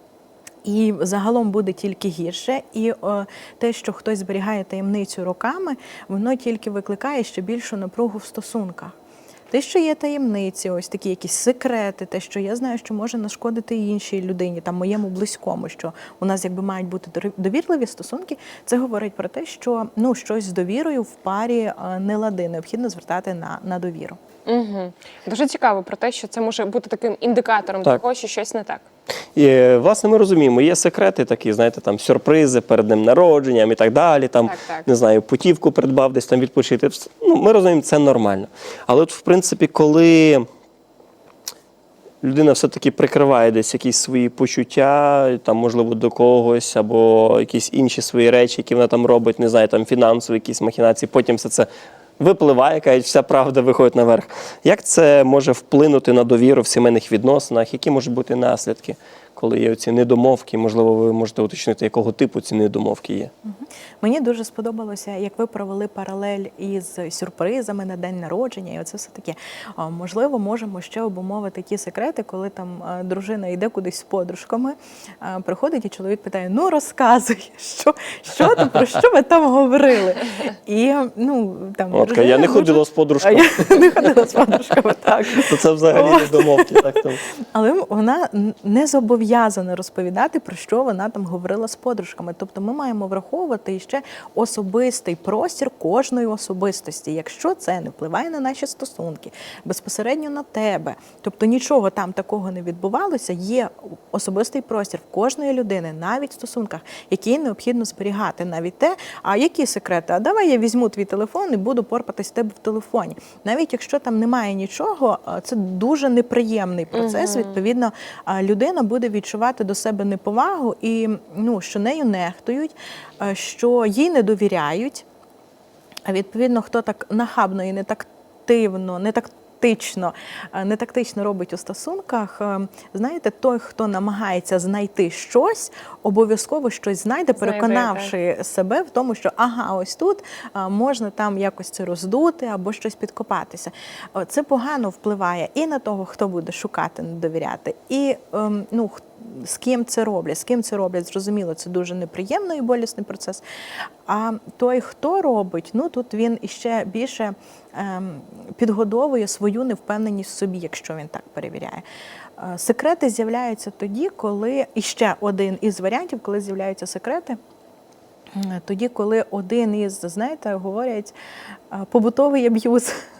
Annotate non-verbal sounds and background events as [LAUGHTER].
І загалом буде тільки гірше, і о, те, що хтось зберігає таємницю роками, воно тільки викликає ще більшу напругу в стосунках. Те, що є таємниці, ось такі якісь секрети, те, що я знаю, що може нашкодити іншій людині, там моєму близькому, що у нас якби мають бути довірливі стосунки, це говорить про те, що ну щось з довірою в парі е, не лади, необхідно звертати на, на довіру. Угу. Дуже цікаво про те, що це може бути таким індикатором Так. того, що щось не так. І, власне, ми розуміємо, є секрети такі, знаєте, там сюрпризи перед ним народженням і так далі. Там, Так, так. не знаю, путівку придбав десь там відпочити. Ну, ми розуміємо, це нормально. Але от, в принципі, коли людина все-таки прикриває десь якісь свої почуття, там, можливо, до когось, або якісь інші свої речі, які вона там робить, не знаю, там фінансові якісь махінації, потім все це випливає, кажуть, вся правда виходить наверх. Як це може вплинути на довіру в сімейних відносинах? Які можуть бути наслідки, коли є ці недомовки? Можливо, ви можете уточнити, якого типу ці недомовки є? Мені дуже сподобалося, як ви провели паралель із сюрпризами на день народження, і оце все таке. Можливо, можемо ще обумовити ті секрети, коли там дружина йде кудись з подружками, приходить і чоловік питає: Ну розказуй, [LAUGHS] що, що ти, про що ви там говорили? І ну там От, дружина я не дуже- ходила з А подружкою, я [LAUGHS] не ходила з подружками, так. [LAUGHS] то це взагалі недомовки. Так, там. Але вона не зобов'язана розповідати, про що вона там говорила з подружками. Тобто ми маємо враховувати ще особистий простір кожної особистості, якщо це не впливає на наші стосунки, безпосередньо на тебе. Тобто нічого там такого не відбувалося. Є особистий простір в кожної людини, навіть в стосунках, який необхідно зберігати. Навіть те, а які секрети? А давай я візьму твій телефон і буду порпатись в тебе в телефоні. Навіть якщо там немає нічого, це дуже неприємний процес. Відповідно, людина буде відчувати до себе неповагу і ну, що нею нехтують, що їй не довіряють. А відповідно, хто так нахабно і не тактивно, не тактично, е, не тактично робить у стосунках, е, знаєте, той, хто намагається знайти щось, обов'язково щось знайде, Знайде, переконавши себе в тому, що ага, ось тут е, можна там якось це роздути або щось підкопатися. Це погано впливає і на того, хто буде шукати, не довіряти, і ем, ну, з ким це роблять, з ким це роблять, зрозуміло, це дуже неприємний і болісний процес. А той, хто робить, ну тут він іще більше ем, підгодовує свою невпевненість в собі, якщо він так перевіряє. Е, Секрети з'являються тоді, коли і ще один із варіантів, коли з'являються секрети. Тоді, коли один із, знаєте, говорять, е, побутовий аб'юз.